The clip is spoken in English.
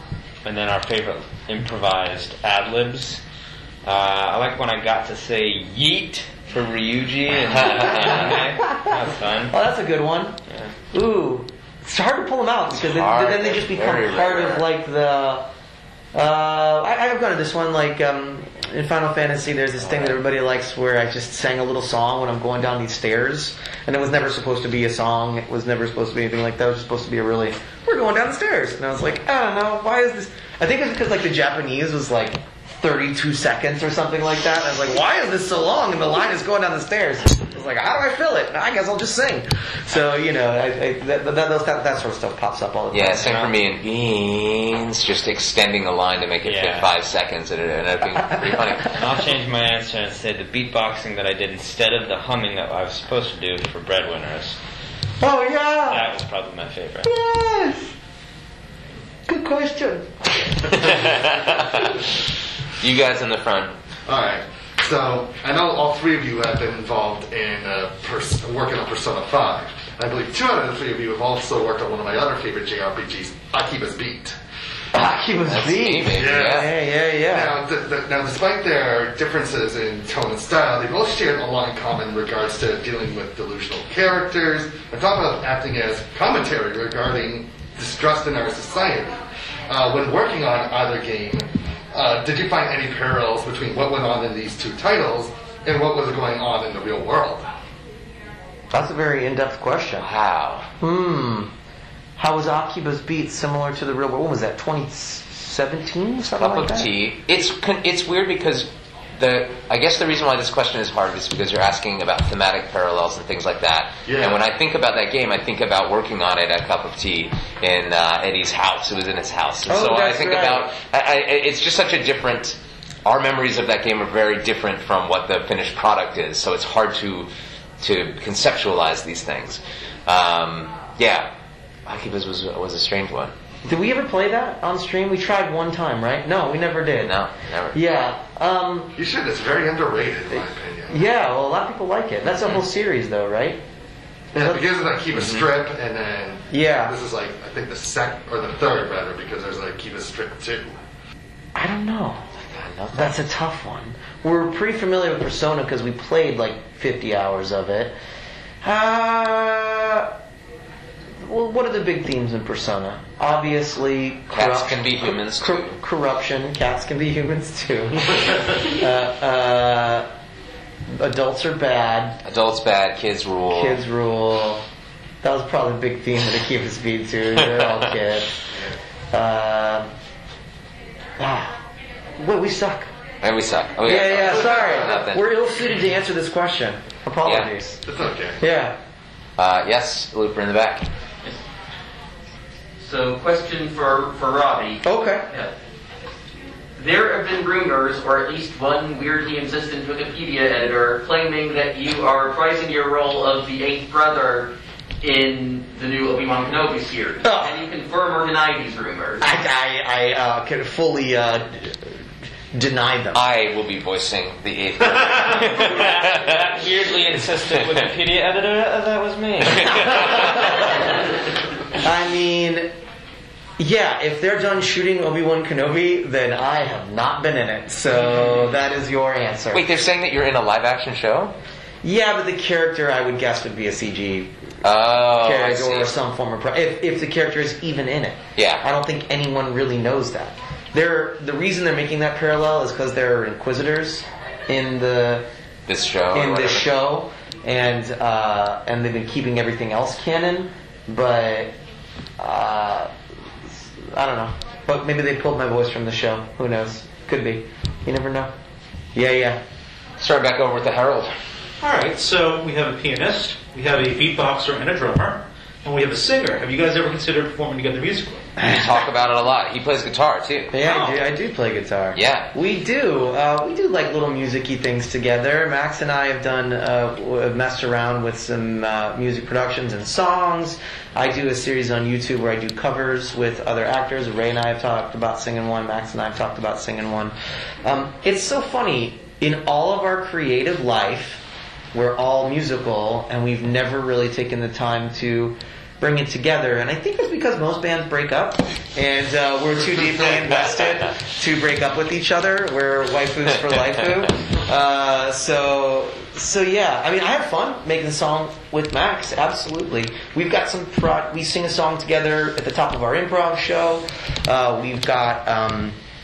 and then our favorite improvised ad libs. Uh, I like when I got to say yeet for Ryuji and anime. That was fun. Oh, that's a good one. Ooh, it's hard to pull them out because then, hard. then they It's just become very part rare. of like the. Uh, I, I've gone to this one like um, in Final Fantasy. There's this thing that everybody likes where I just sang a little song when I'm going down these stairs, and it was never supposed to be a song. It was never supposed to be anything like that. It was just supposed to be a really we're going down the stairs, and I was like, I don't know, why is this? I think it's because like the Japanese was like 32 seconds or something like that. And I was like, why is this so long? And the line is going down the stairs. I was like, how do I fill it? I guess I'll just sing. So, you know, I, I, that, that, that, that sort of stuff pops up all the time. Yeah, same for me in beans, just extending the line to make it Yeah. fit five seconds, and it ended up being pretty funny. I'll change my answer and say the beatboxing that I did instead of the humming that I was supposed to do for breadwinners. Oh, yeah. That was probably my favorite. Yes. Good question. you guys in the front. All right. So I know all three of you have been involved in uh, pers- working on Persona Five. I believe two out of the three of you have also worked on one of my other favorite JRPGs, Akiba's Beat. Akiba's That's Beat. me, baby, yeah. Yeah, yeah, yeah. Now, th- th- now, despite their differences in tone and style, they both shared a lot in common in regards to dealing with delusional characters and talk about acting as commentary regarding distrust in our society. Uh, when working on either game, uh, did you find any parallels between what went on in these two titles and what was going on in the real world? That's a very in-depth question. Wow. Hmm. How was Akiba's beat similar to the real world? What was that? 2017? Something Cup like of that? tea. It's con- it's weird because the I guess the reason why this question is hard is because you're asking about thematic parallels and things like that. Yeah. And when I think about that game, I think about working on it at Cup of Tea in uh, Eddie's house. It was in his house, and Oh, so I that's think right. about I, I, it's just such a different. Our memories of that game are very different from what the finished product is, so it's hard to to conceptualize these things. Um, yeah, Akiba's was was a strange one. Did we ever play that on stream? We tried one time, right? No, we never did. No, never. Yeah. Um, you should. It's very underrated, in my opinion. Yeah, well, a lot of people like it. That's a Hmm. whole series, though, right? Yeah, it begins with Akiba Mm-hmm. Mhm. Strip, and then Yeah. this is like I think the second or the third, rather, because there's like Akiba Strip two. I don't know. Oh That's a tough one. We're pretty familiar with Persona because we played like 50 hours of it. Uh, well, what are the big themes in Persona? Obviously, Cats corrupt- can be humans, cor- cor- corruption. Cats can be humans too. uh, uh, adults are bad. Adults bad, kids rule. Kids rule. That was probably a big theme that Akiva Speed too. They're all kids. Uh, ah, wait, we suck. And we suck. Oh, yeah, yeah, sorry. Nothing. We're ill suited to answer this question. Apologies. It's okay. Yeah. Uh, yes, Looper in the back. So, question for, for Robbie. Okay. There have been rumors, or at least one weirdly insistent Wikipedia editor, claiming that you are reprising your role of the eighth brother in the new Obi-Wan Kenobi series. Can you confirm or deny these rumors? Oh. I, I uh, can fully uh, deny them. I will be voicing the eighth. brother. that weirdly insistent Wikipedia editor, uh, that was me. I mean, yeah, if they're done shooting Obi Wan Kenobi, then I have not been in it. So that is your answer. Wait, they're saying that you're in a live action show? Yeah, but the character I would guess would be a CG Oh, I character see. or some form of pro- if if the character is even in it. Yeah. I don't think anyone really knows that. They're the reason they're making that parallel is because there are inquisitors in the this show or in whatever. this show, and uh, and they've been keeping everything else canon, but uh, I don't know. But maybe they pulled my voice from the show. Who knows? Could be. You never know. Yeah, yeah. Start back over with the Herald. All right, so we have a pianist, we have a beatboxer and a drummer, and we have a singer. Have you guys ever considered performing together musically? We talk about it a lot. He plays guitar too. Yeah, I, do, I do play guitar. Yeah. We do. Uh, we do like little musicy things together. Max and I have done uh, w- have messed around with some uh, music productions and songs. I do a series on YouTube where I do covers with other actors. Ray and I have talked about singing one. Max and I have talked about singing one. Um, it's so funny. In all of our creative life, we're all musical, and we've never really taken the time to bring it together. And I think it's because most bands break up, and uh, we're too deeply invested to break up with each other. We're waifus for laifu. Uh, so, so yeah. I mean, I have fun making the song with Max. Absolutely. We've got some. Pro- we sing a song together at the top of our improv show. Uh, we've got. Um,